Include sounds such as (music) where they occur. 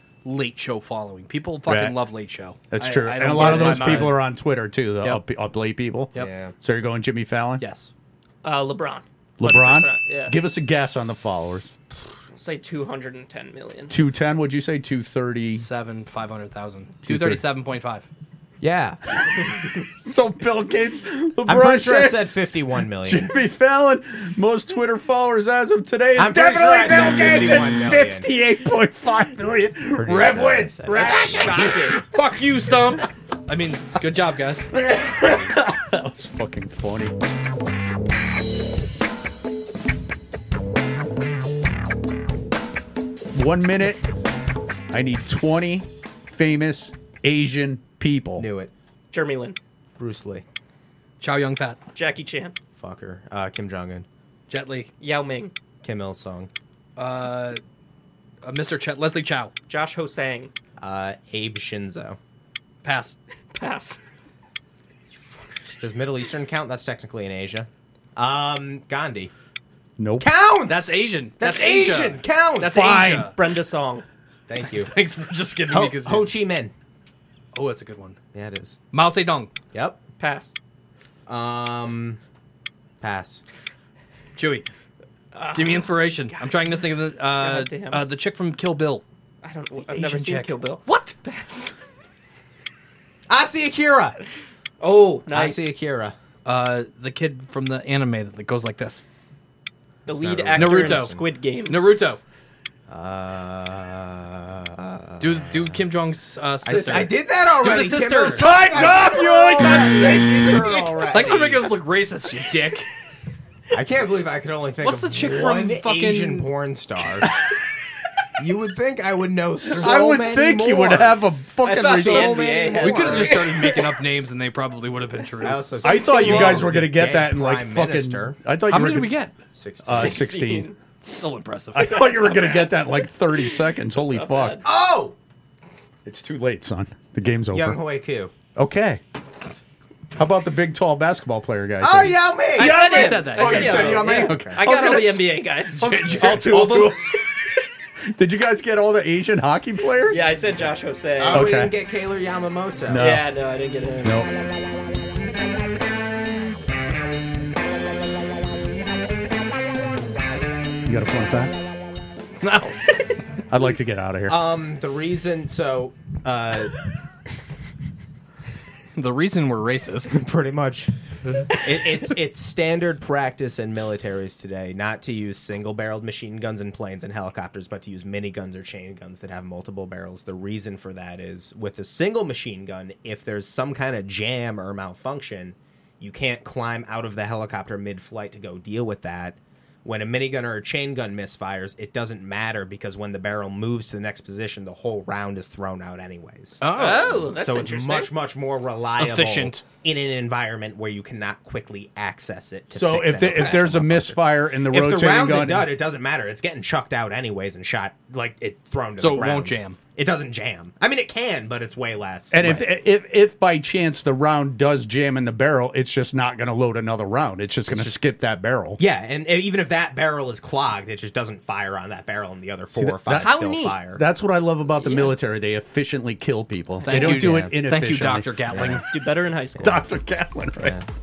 late show following. People fucking Right. love late show. That's I- true. I and don't a lot of lose my those people mind. are on Twitter too, the Yep. up, up late people. Yep. Yeah. So you're going Jimmy Fallon? Yes. Uh, LeBron. LeBron? 100%, yeah. Give us a guess on the followers. Say 210 million. 210, would you say? 230. Seven five hundred thousand. Two thirty seven point five. Yeah. So Bill Gates, I'm LeBron pretty sure I James, said 51 million. Jimmy Fallon, most Twitter followers as of today. I'm pretty definitely sure I Bill said Gates 51 at million. fifty-eight point five million. Pretty sure Rev I wins. said Rev. Shocking. Fuck you, Stump. I mean, good (laughs) job, guys. It's fucking funny. One minute. I need twenty famous Asian people. Knew it. Jeremy Lin, Bruce Lee. Chow Young Fat, Jackie Chan, Fucker. Uh, Kim Jong Un. Jet Li, Yao Ming, Kim Il Sung. uh, uh, Mr. Ch- Leslie Chow. Josh Ho Sang, Uh, Abe Shinzo. Pass. pass. Does Middle Eastern count? That's technically in Asia. Um, Gandhi. Nope. Counts! That's Asian. That's, Asia. Asian! Counts! That's Fine. Asia. Brenda Song, Thank you. Thanks for just giving me. (laughs) Ho, 'cause- Ho Chi Minh. oh, that's a good one. Yeah, it is. Mao Zedong. Yep. pass. Um, pass. Chewy. Give me inspiration. I'm trying to think of the uh, God Ah. damn. uh, the chick from Kill Bill. I don't. I've never Asian seen chick. Kill Bill. (laughs) What? Pass. Asi Akira. Oh, nice. Asi Akira. Uh, the kid from the anime that goes like this. The lead not actor in Naruto. Squid Games. (laughs) Naruto. Uh, Do do Kim Jong's uh, I, sister. (laughs) I did that Do already. the Kim sister. Il (laughs) Sung. Time's up. You only got six. Thanks for making us look racist, you (laughs) dick. I can't believe I could only think What's of the chick from one fucking- Asian porn star. you would think I would know so I would many think you would more. have a fucking. thought result. the so NBA many had We more. could have just started making up names, and they probably would have been true. I also I think thought you wrong guys were with gonna get gay that in like prime fucking. minister. I thought How you were many did gonna, we get? Uh, 60. 16. Still impressive. (laughs) I thought you were not gonna bad. get that in like thirty seconds. Holy fuck! bad. Oh, It's too late, son. The game's over. Young Hoi Koo. Okay. How about the big tall basketball player guy? Oh, Yao Ming. I said, I it. said that. I I said, said yeah. said Yao Ming? Yeah. Okay. I I was got all gonna the s- NBA guys. All two of them. Did you guys get all the Asian hockey players? Yeah, I said Josh Ho Sang. Oh, we Okay. didn't get Kaylor Yamamoto. No. Yeah, no, I didn't get it. No. You got a fun fact? No. I'd like to get out of here. Um, the reason so uh, the reason we're racist. pretty much it, it's it's standard practice in militaries today not to use single-barreled machine guns and planes and helicopters but to use miniguns or chain guns that have multiple barrels the reason for that is with a single machine gun if there's some kind of jam or malfunction you can't climb out of the helicopter mid-flight to go deal with that when a minigun or a chain gun misfires it doesn't matter because when the barrel moves to the next position the whole round is thrown out anyways Oh, that's so it's interesting. much much more reliable Efficient. in an environment where you cannot quickly access it to so fix if, any the, if there's a problem. misfire in the if rotating the round's gun, a dud, it doesn't matter. It's getting chucked out anyways and shot like it thrown to So the it won't ground. jam. It doesn't jam. I mean, it can, but it's way less. and if, Right. if if by chance the round does jam in the barrel, it's just not going to load another round. It's just going to skip that barrel. yeah, and and even if that barrel is clogged, it just doesn't fire on that barrel, and the other four or five that- How still neat. fire. That's what I love about the military. They efficiently kill people. Thank they don't you, do Dan. it Thank inefficiently. you, (laughs) Doctor Gatling. Do better in high school. Dr. Gatlin, right?